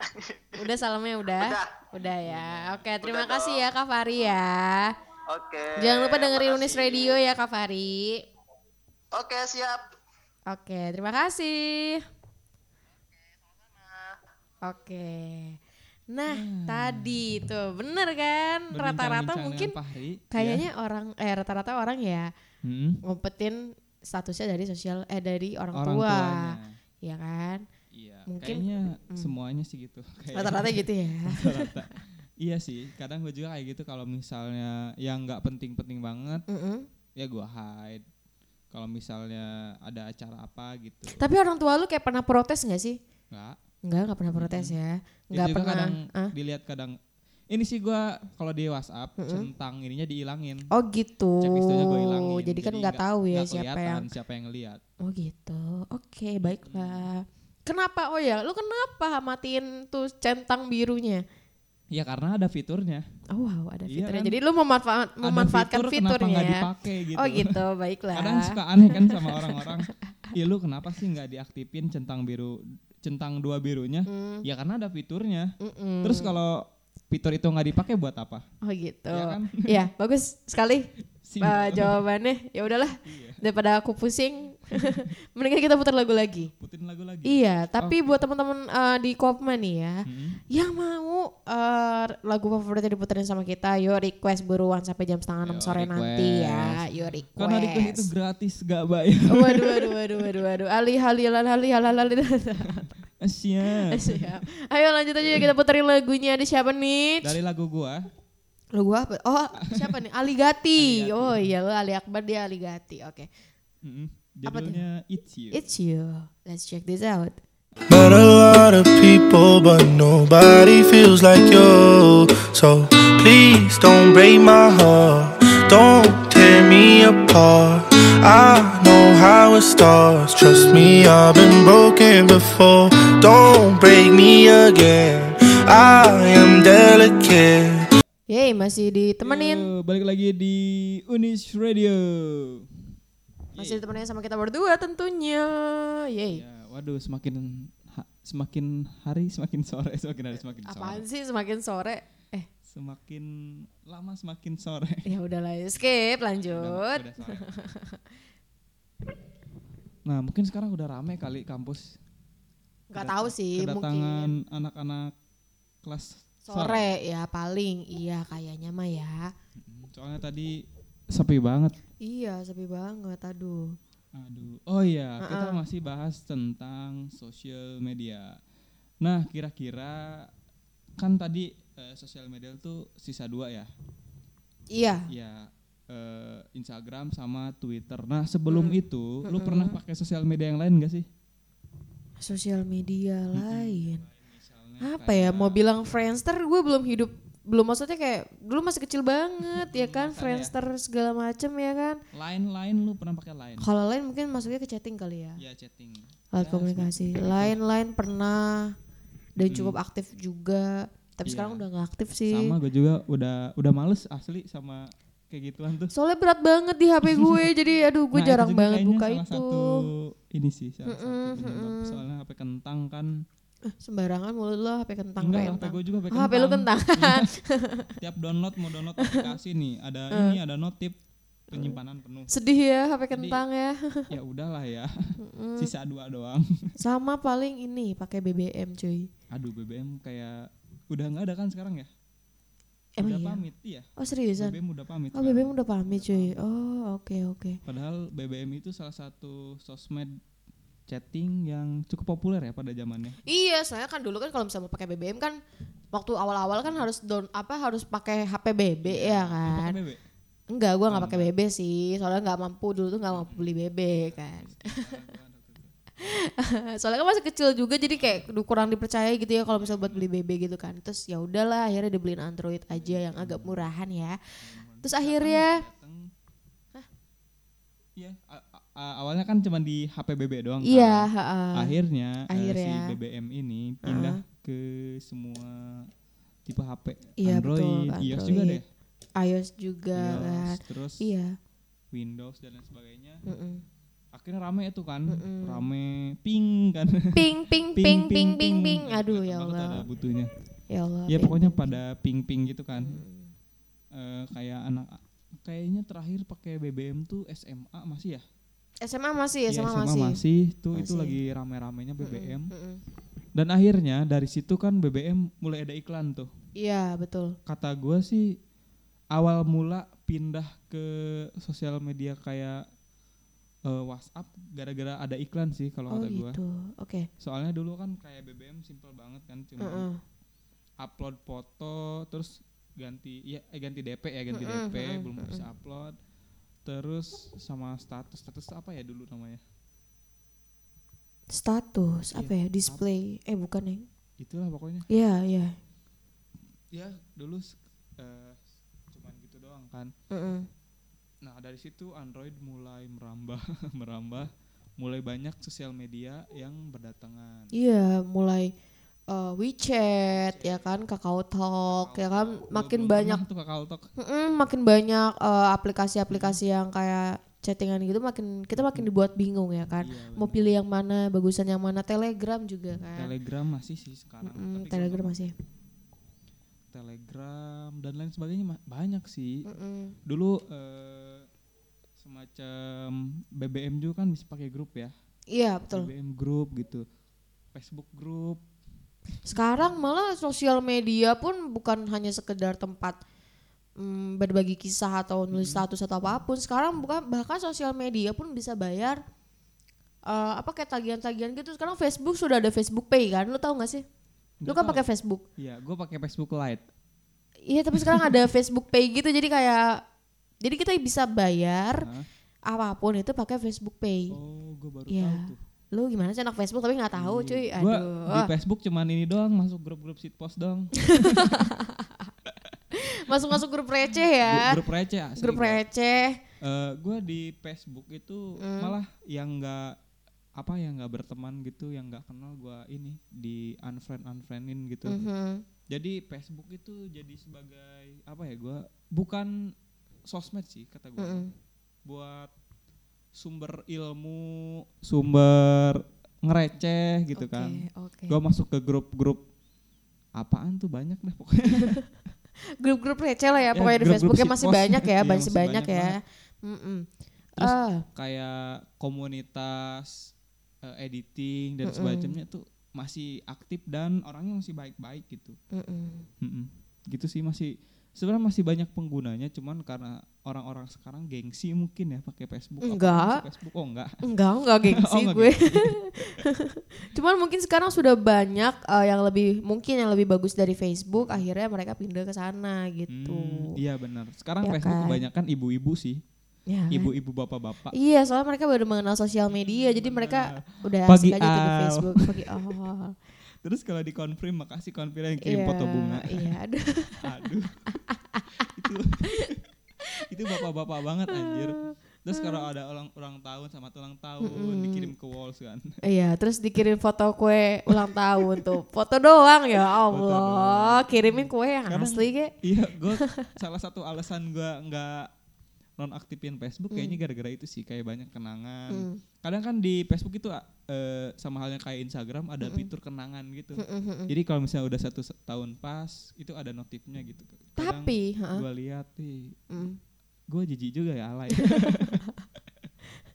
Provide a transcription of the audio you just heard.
Udah salamnya udah? Udah. ya. Iya. Oke, terima Udah kasih dong. ya Kak Fahri ya. Oke. Jangan lupa dengerin Unis makasih. Radio ya Kak Fahri. Oke, siap. Oke, terima kasih. Oke. Nah, tadi tuh bener kan? Rata-rata Hmm. Berbincang-bincang dengan mungkin Pak Iya. Hari. kayaknya orang eh rata-rata orang ya Hmm, ngumpetin statusnya dari sosial eh dari orang, Orang tua. tuanya. Ya kan? Iya. Mungkin- Hmm. Kayaknya semuanya sih gitu. Kayaknya. Rata-rata gitu ya. Rata-rata. iya sih. Kadang gue juga kayak gitu kalau misalnya yang nggak penting-penting banget, Mm-mm. ya gue hide. Kalau misalnya ada acara apa gitu, Tapi orang tua lu kayak pernah protes nggak sih? nggak. Enggak, enggak pernah protes ya. Enggak Hmm. Itu juga pernah. kadang ah. dilihat kadang. Ini sih gue kalau di WhatsApp centang ininya dihilangin. Oh gitu. Checklistnya gue hilangin. Jadi kan nggak tahu ya nggak siapa kelihatan yang siapa yang lihat. Oh gitu. Oke, Iya. baiklah. Kenapa? Oh ya, lu kenapa matiin tuh centang birunya? Ya karena ada fiturnya. Oh wow, ada Iya fiturnya. kan? Jadi lu memanfa- Ada memanfaatkan fitur, fiturnya kenapa ya. nggak dipakai gitu. Oh gitu, baiklah. Kadang suka aneh kan sama orang-orang. Iya lu kenapa sih nggak diaktifin centang biru centang dua birunya? Mm, Ya karena ada fiturnya. Mm-mm. Terus kalau fitur itu nggak dipakai buat apa? mm, Oh gitu. Iya Iya, kan? bagus sekali. Simpel. eh, jawabannya ya udahlah Iya. daripada aku pusing mendingan kita putar lagu lagi Putin lagu lagi. Iya, tapi Oh. buat teman-teman eh, di Kopma nih ya, Mm-hmm. yang mau eh, lagu favoritnya diputerin sama kita, yo request buruan sampai jam setengah enam Yo, sore nanti ya, yo Karena request itu request. gratis gak bayar. Waduh, waduh, waduh, waduh, waduh, alih, alih, alih, alih, alih, alih, alih. Siap. Siap. Ayo lanjut aja ya, kita puterin lagunya ada siapa nih? Dari lagu gua, Lagu apa? Oh, siapa nih? Ali Gati. Oh iya, lo Ali Akbar dia Ali Gati. Oke, mm, judulnya It's You. it's you. Let's check this out. Met a lot of people, but nobody feels like you. So please don't break my heart. Don't tear me apart. I know how it starts. Trust me, I've been broken before. Don't break me again. I am delicate. Yey, masih ditemenin. Yo, Iya, balik lagi di Unis Radio. Masih ditemenin sama kita berdua tentunya. Yeay. Ya, waduh semakin ha- semakin hari semakin sore semakin hari semakin sore. Apaan sih semakin sore? Eh, Semakin lama semakin sore. ya udahlah, ya. skip lanjut. Udah sore. nah mungkin sekarang udah rame kali kampus Gak tahu sih, mungkin kedatangan anak-anak kelas sore. sore ya paling. Iya, kayaknya mah ya. Mm, soalnya tadi sepi banget Iya, sepi banget. Aduh. aduh oh iya kita masih bahas tentang sosial media nah kira-kira kan tadi eh, sosial media tuh sisa dua ya Iya. ya eh, Instagram sama Twitter nah sebelum itu lu pernah pakai sosial media yang lain gak sih Sosial media lain. Apa ya? Mau bilang Friendster gue belum hidup belum maksudnya kayak dulu masih kecil banget ya kan friendster segala macem ya kan Line line lu pernah pakai line? kalau lain mungkin masuknya ke chatting kali ya Ya chatting. alat komunikasi lain-lain pernah dan cukup aktif juga tapi Hmm. Iya. sekarang udah nggak aktif sih Sama gue juga udah udah males asli sama kayak gituan tuh. soalnya berat banget di HP gue jadi aduh gue Nah, itu jarang juga banget kayaknya buka salah itu Satu ini sih salah satu penyebab soalnya HP kentang kan. Eh, sembarangan mulu lo HP kentang Enggak, kayak HP kentang. gue juga HP Oh, HP lu kentang Tiap download mau download aplikasi nih, ada Eh. ini ada notif penyimpanan penuh. sedih ya HP kentang ya Ya udahlah ya. Sisa dua doang. sama paling ini pakai BBM cuy Aduh BBM kayak udah nggak ada kan sekarang ya? emang udah iya pamit iya. oh seriusan BBM udah pamit. oh sekarang. BBM udah pamit cuy oh oke oke Padahal BBM itu salah satu sosmed chatting yang cukup populer ya pada zamannya. Iya, saya kan dulu kan kalau misalnya mau pakai BBM kan waktu awal-awal kan harus down apa harus pakai HP BB ya Lu kan. Iya, pakai BB? Enggak, gua Oh, nggak pakai BB sih. Soalnya nggak mampu dulu tuh nggak mampu beli BB kan. Soalnya kan masih kecil juga jadi kayak aduh, kurang dipercaya gitu ya kalau misalnya buat beli BB gitu kan. Terus ya udahlah akhirnya dibeliin Android aja yang agak murahan ya. Terus akhirnya Dateng. Iya, a- a- a- awalnya kan cuma di HP BB doang. kan. iya, heeh. Akhirnya, eh, Akhirnya. si BBM ini Ah. pindah ke semua tipe HP Iya, betul, Android, ke iOS juga Android. deh. iOS juga kan. iOS, terus Iya. Mm. Windows dan lain sebagainya. mm-mm. Akhirnya rame itu kan, rame ping kan. Ping ping ping ping ping ping. Aduh ya Kelihatan banget Allah. Ada butuhnya. Ya Allah. Ya ping. pokoknya pada ping-ping gitu kan. Eh, kayak anak kayaknya terakhir pakai BBM tuh SMA masih ya? SMA masih, Iya, SMA, masih. masih. Tuh itu Masih. lagi rame-ramenya BBM. Mm-mm. Dan akhirnya dari situ kan BBM mulai ada iklan tuh. Iya, betul. Kata gua sih awal mula pindah ke sosial media kayak eh, WhatsApp gara-gara ada iklan sih Oh, kalau kata gua. gitu. Oke. Soalnya dulu kan kayak BBM simple banget kan cuma Heeh. upload foto terus ganti ya eh, ganti DP ya ganti Mm-mm, DP mm-mm, belum bisa upload terus sama status status apa ya dulu namanya Status apa Iya, ya? Display. Eh, bukan ya. itulah pokoknya Iya, iya. ya dulu s- eh, cuman gitu doang kan Heeh. nah dari situ Android mulai merambah merambah mulai banyak sosial media yang berdatangan Iya, mulai eh, WeChat ya kan, Kakao Talk ya kan, Gua makin belum banyak pernah tuh Kakao Talk. Mm-mm, makin banyak eh, aplikasi-aplikasi yang kayak chattingan gitu makin kita makin dibuat bingung ya kan. Iya, Mau pilih yang mana, bagusan yang mana, Telegram juga kan. Telegram masih sih Mm, sekarang tapi kalau Telegram masih. Telegram dan lain sebagainya ma- banyak sih Mm-mm. dulu eh, semacam BBM juga kan bisa pakai grup ya Iya, betul. BBM grup gitu Facebook grup Sekarang malah sosial media pun bukan hanya sekedar tempat mm, berbagi kisah atau nulis Hmm. status atau apapun. Sekarang bukan bahkan sosial media pun bisa bayar eh, apa kayak tagihan-tagihan gitu. Sekarang Facebook sudah ada Facebook Pay kan? Lu tahu nggak sih? Lu Nggak kan tahu. pakai Facebook. ya gue pakai Facebook Lite Iya, tapi sekarang ada Facebook Pay gitu. Jadi kayak jadi kita bisa bayar Hah? apapun itu pakai Facebook Pay. Nah. oh gue baru Iya. tahu tuh Lu gimana sih anak Facebook tapi nggak tahu, cuy. gue di Aduh. Facebook cuman ini doang masuk grup-grup shitpost doang Masuk-masuk grup receh ya. grup receh asli grup gua. receh. Hmm. Eh, gue di Facebook itu malah yang nggak apa yang nggak berteman gitu yang nggak kenal gue ini di unfriend unfriendin gitu Mhm. Jadi Facebook itu jadi sebagai apa ya gua bukan sosmed sih kata gua. Mm-hmm. Mhm. Buat sumber ilmu, sumber ngereceh gitu kan. Oke, oke. Gua masuk ke grup-grup apaan tuh banyak deh pokoknya. Grup-grup receh lah ya, Ya, pokoknya di grup-grup Facebooknya shitpost. masih banyak ya, Iya, masih masih banyak banyak ya. Mm-mm. Terus Ah, kayak komunitas eh, editing dan sebagainya tuh masih aktif dan orangnya masih baik-baik gitu. mm-mm. Mm-mm. Gitu sih masih sebenarnya masih banyak penggunanya cuman karena orang-orang sekarang gengsi mungkin ya pakai Facebook. Apa Enggak. masih Facebook oh enggak. Enggak, enggak gengsi Oh, enggak gue. Cuman mungkin sekarang sudah banyak eh, yang lebih mungkin yang lebih bagus dari Facebook, akhirnya mereka pindah ke sana gitu. Hmm, iya benar. Sekarang Ya Facebook kan? kebanyakan ibu-ibu sih. Ya kan? Ibu-ibu bapak-bapak. Iya, soalnya mereka baru mengenal sosial media, jadi mereka udah Pagi asik ah. aja tuh di al. Facebook pagi. Oh. Terus kalau dikonfirm makasih konfirm yang kirim foto bunga. Iya, aduh. Aduh. itu itu bapak-bapak banget anjir. Ah. Terus Hmm. kalau ada orang ulang tahun sama ulang tahun dikirim ke walls kan. Iya, terus dikirim foto kue ulang tahun tuh. Foto doang ya Allah. Kirimin kue yang Kadang- asli kek. Iya, gue salah satu alasan gue nggak nonaktifin Facebook Hmm. kayaknya gara-gara itu sih kayak banyak kenangan. Kadang kan di Facebook itu eh, sama halnya kayak Instagram ada Hmm. fitur kenangan gitu. Jadi kalau misalnya udah satu se- tahun pas itu ada notifnya gitu. Kadang Tapi, ah. ha? gue lihat nih, Mm. gue jijik juga ya alay.